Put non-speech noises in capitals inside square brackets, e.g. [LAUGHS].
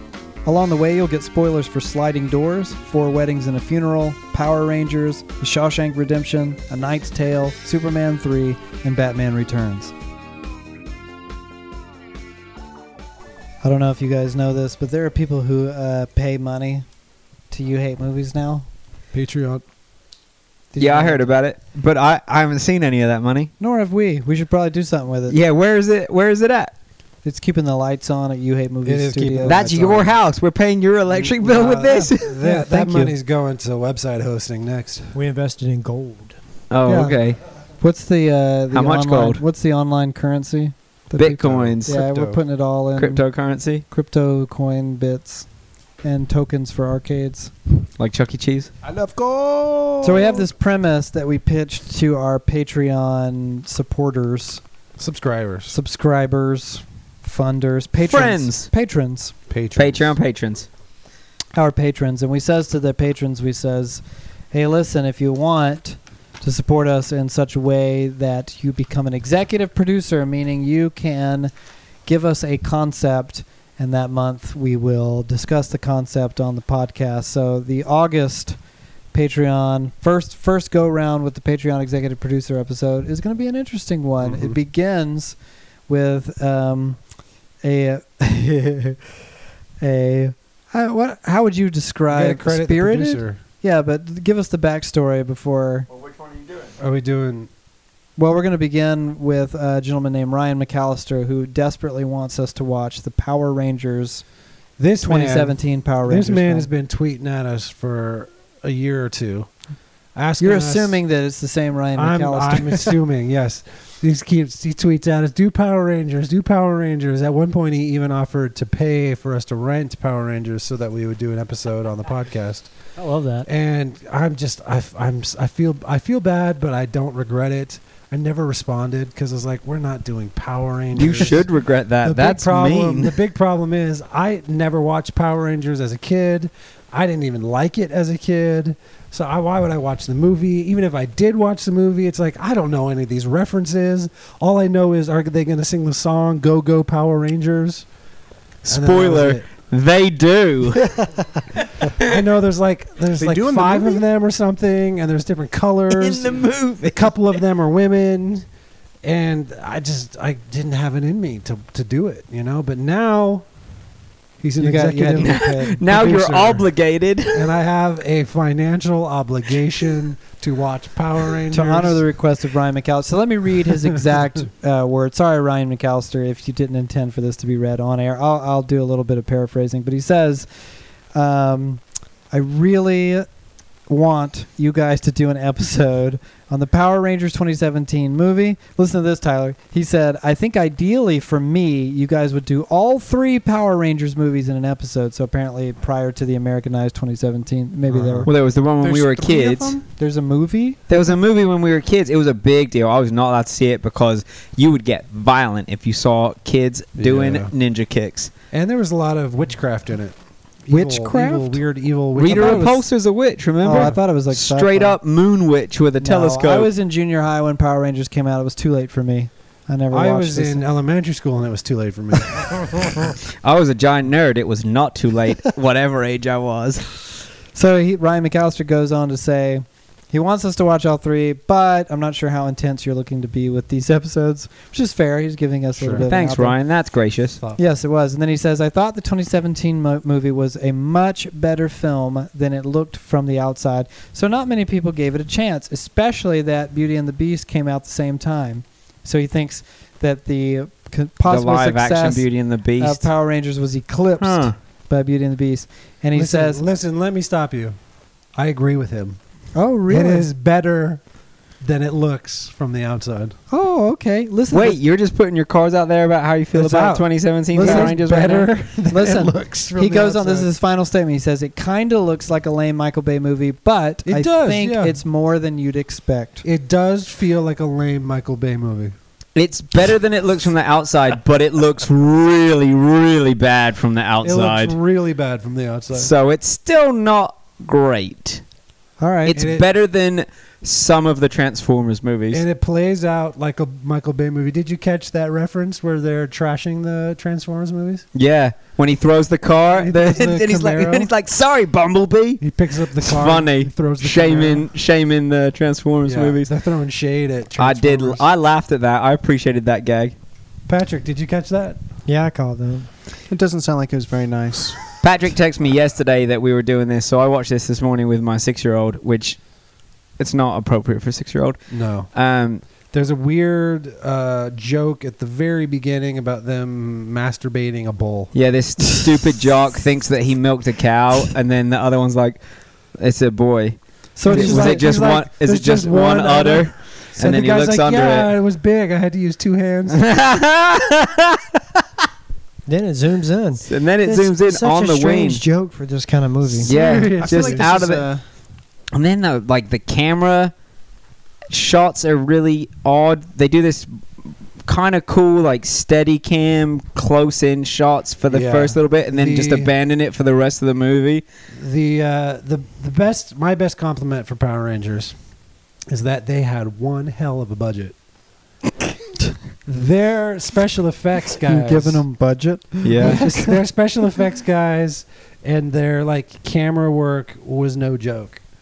Along the way, you'll get spoilers for Sliding Doors, Four Weddings and a Funeral, Power Rangers, The Shawshank Redemption, A Knight's Tale, Superman 3, and Batman Returns. I don't know if you guys know this, but there are people who uh, pay money to You Hate Movies now. Patreon. Did yeah, you I know? heard about it, but I, I haven't seen any of that money. Nor have we. We should probably do something with it. Yeah, where is it? Where is it at? It's keeping the lights on at You Hate It Movies is keeping Studio. the Oh, That's Uh, that's your all. house. We're paying your electric bill No, with this. [LAUGHS] that- That, that thank you. money's going to website hosting next. We invested in gold. Oh, Yeah. okay. What's the, uh, the How much online, gold? What's the online currency? The Bitcoins, Yeah, we're Crypto. putting it all um, in cryptocurrency, crypto coin bits and tokens for arcades. like Chuck E. Cheese. I love gold. So we have this premise that we pitched to our Patreon supporters, subscribers, subscribers, funders, patrons, Friends. patrons, patrons. Patreon patrons. our patrons, and we says to the patrons, we says, "Hey, listen, if you want." To support us in such a way that you become an executive producer, meaning you can give us a concept, and that month we will discuss the concept on the podcast. So the August Patreon first first go round with the Patreon executive producer episode is going to be an interesting one. It Mhm. begins with um, a [LAUGHS] a Uh, I, what? How would you You gotta describe credit the spirited? producer. yeah, but give us the backstory before Are we doing? well, we're going to begin with a gentleman named Ryan McAllister who desperately wants us to watch the Power Rangers This man- 2017 Power Rangers. This man film. has been tweeting at us for a year or two. Asking You're us- assuming that it's the same Ryan I'm, McAllister. [LAUGHS] I'm assuming, yes. He keeps he tweets at us, do Power Rangers, do Power Rangers. At one point, he even offered to pay for us to rent Power Rangers so that we would do an episode on the podcast. I love that. And I'm just I, am I feel I feel bad, but I don't regret it. I never responded because I was like, we're not doing Power Rangers. You should regret that. The That's big problem, mean. The big problem is I never watched Power Rangers as a kid. I didn't even like it as a kid. So I, why would I watch the movie? Even if I did watch the movie, it's like I don't know any of these references. All I know is are they going to sing the song "Go Go Power Rangers"? And then that was Spoiler: it. they [LAUGHS] do. I know there's like there's They like do in the five movie? of them or something, and there's different colors. in the movie. a couple of them are women and i just i didn't have it in me to, to do it you know but now he's an You got- you had executive [LAUGHS] Now producer, you're obligated. and i have a financial obligation to watch power rangers to honor the request of Ryan McAllister. So let me read his [LAUGHS] exact uh, words. Sorry, Ryan McAllister, if you didn't intend for this to be read on air. I'll, I'll do a little bit of paraphrasing, but he says, um, I really want you guys to do an episode on the Power Rangers 2017 movie. Listen to this, Tyler. He said, I think ideally for me, you guys would do all three Power Rangers movies in an episode. So apparently, prior to the Americanized 2017, maybe there Uh-huh. were. Well, there was the one when we There's were three of kids. them? There's a movie. There was a movie when we were kids. It was a big deal. I was not allowed to see it because you would get violent if you saw kids doing Yeah. ninja kicks. and there was a lot of witchcraft in it Witchcraft? evil, weird evil Rita witchcraft. Repulsa's a witch. Remember? Oh, I thought it was like Straight sci-fi. up moon witch with a No, telescope. I was in junior high when Power Rangers came out. It was too late for me. I never. i watched was this. in uh, elementary school and it was too late [LAUGHS] for me I was a giant nerd. It was not too [LAUGHS] late, whatever age I was. So he, Ryan McAllister goes on to say he wants us to watch all three, but I'm not sure how intense you're looking to be with these episodes, which is fair. He's giving us a Sure. little bit. of an Thanks, outlet. Ryan. That's gracious. Yes, it was. And then he says, I thought the 2017 mo- movie was a much better film than it looked from the outside, so not many people gave it a chance, especially that Beauty and the Beast came out the same time. So he thinks that the c- possible the live action success Uh, Beauty and the of Beast. Power Rangers was eclipsed Huh. by Beauty and the Beast. And he listen, says, listen let me stop you i agree with him Oh, It really? is better than it looks from the outside. Oh, okay. Listen. Wait, you're just putting your cards out there about how you feel It's about out. 2017 Listen, Power it's Rangers right better now? [LAUGHS] than Listen, it looks from he the goes on. This is outside. his final statement. He says, It kind of looks like a lame Michael Bay movie, but It I does, think yeah. it's more than you'd expect. It does feel like a lame Michael Bay movie. It's better than it looks from the outside, but it looks really, really bad from the It outside. looks really bad from the outside. So it's still not great. All right. It's and it- better than some of the Transformers movies. And it plays out like a Michael Bay movie. Did you catch that reference where they're trashing the Transformers movies? yeah, when he throws the car, He the- throws [LAUGHS] the and he's like, Camaro. and he's like, "Sorry, Bumblebee." He picks up the It's car. funny. and throws the Shaming, shaming the Transformers Yeah, movies. They're throwing shade at. I did. Transformers. I laughed at that. I appreciated that gag. Patrick, did you catch that? Yeah, I called them. It doesn't sound like it was very nice. Patrick texted me yesterday that we were doing this, so I watched this this morning with my six-year-old, which it's not appropriate for a six-year-old. No. Um, There's a weird uh, joke at the very beginning about them masturbating a bull. yeah, this stupid jock thinks that he milked a cow, and then the other one's like, "It's a boy." so it's was just it like, just he's like, one? Is "There's it just one udder? So And the then he guy's looks like, under yeah, it." was big. I had to use two [LAUGHS] hands. Then it zooms in. and then it It's zooms in such on a the wing. strange joke for this kind of movie. [LAUGHS] Yeah, I feel just like this out is of it. a- And then the, like the camera shots are really odd. They do this kind of cool like steady cam close in shots for the Yeah. first little bit and then just The- abandon it for the rest of the movie. the uh, the the best my best compliment for Power Rangers is that they had one hell of a budget. Their special [LAUGHS] effects guys, you're giving them budget. [LAUGHS] Yeah. Just their special effects guys, and their like camera work was no joke.